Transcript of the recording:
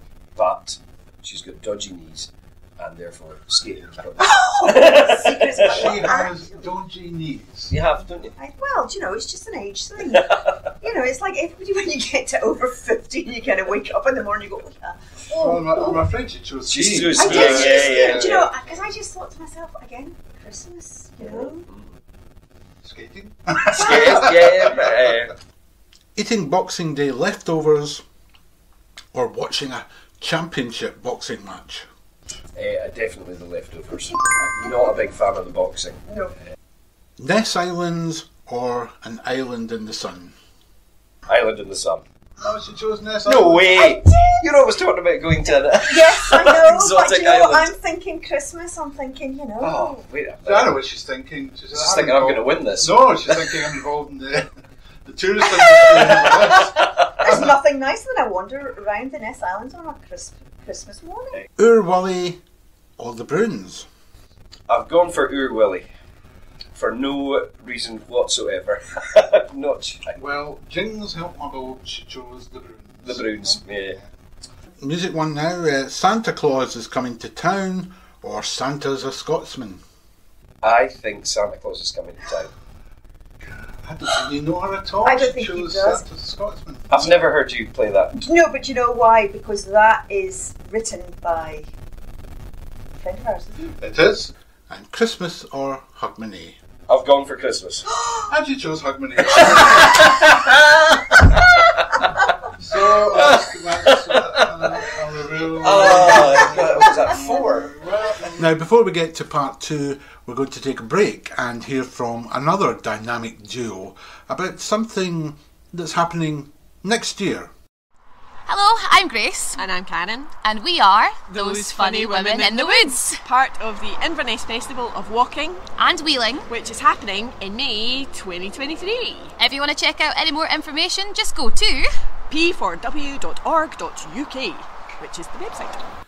But she's got dodgy knees, and therefore skating is probably. Oh, secrets about She what has dodgy knees. you have, don't you? I, well, do you know, it's just an age thing. you know, it's like everybody when you get to over 50, you kind of wake up in the morning and you go, oh, Oh, I'm, oh. I'm afraid she chose She's skiing. too I skiing, did yeah, just, yeah, do you know, because I just thought to myself, again, Christmas, you know. Skating. Yeah, yeah, yeah. uh, Eating Boxing Day leftovers or watching a championship boxing match? uh, definitely the leftovers. I'm not a big fan of the boxing. No. Ness Islands or an island in the sun? Island in the Sun. Oh, she chose Ness No way! I did. You're always talking about going to an Yes, I know, but Exotic you know, island. I'm thinking Christmas, I'm thinking, you know. Oh, wait a I know what she's thinking. She's, She's thinking I'm going to win this. No, she's thinking I'm involved in the, the tourist industry. There's nothing nicer than a wander around the Ness Islands on a crisp, Christmas morning. Oor Wullie or the Broons? I've gone for Oor Wullie for no reason whatsoever. Not shy. Well, Jings help my boat. She chose the Broons. the Broons. Yeah. Music one now. Uh, Santa Claus is coming to town or Santa's a Scotsman? I think Santa Claus is coming to town. I don't you know her at all. I don't she think he does. Santa's a Scotsman. I've never heard you play that. No, but you know why? Because that is written by a friend of ours, isn't it? It is. And Christmas or Hogmanay? I've gone for Christmas. And you chose Hogmanay. so that's, that's uh, a review. Oh, what was that four? Now, before we get to part two, we're going to take a break and hear from another dynamic duo about something that's happening next year. Hello, I'm Grace, And I'm Karen, and we are Those Funny Women in the Woods part of the Inverness Festival of Walking, and Wheeling. which is happening in May 2023. If you want to check out any more information, just go to p4w.org.uk, which is the website.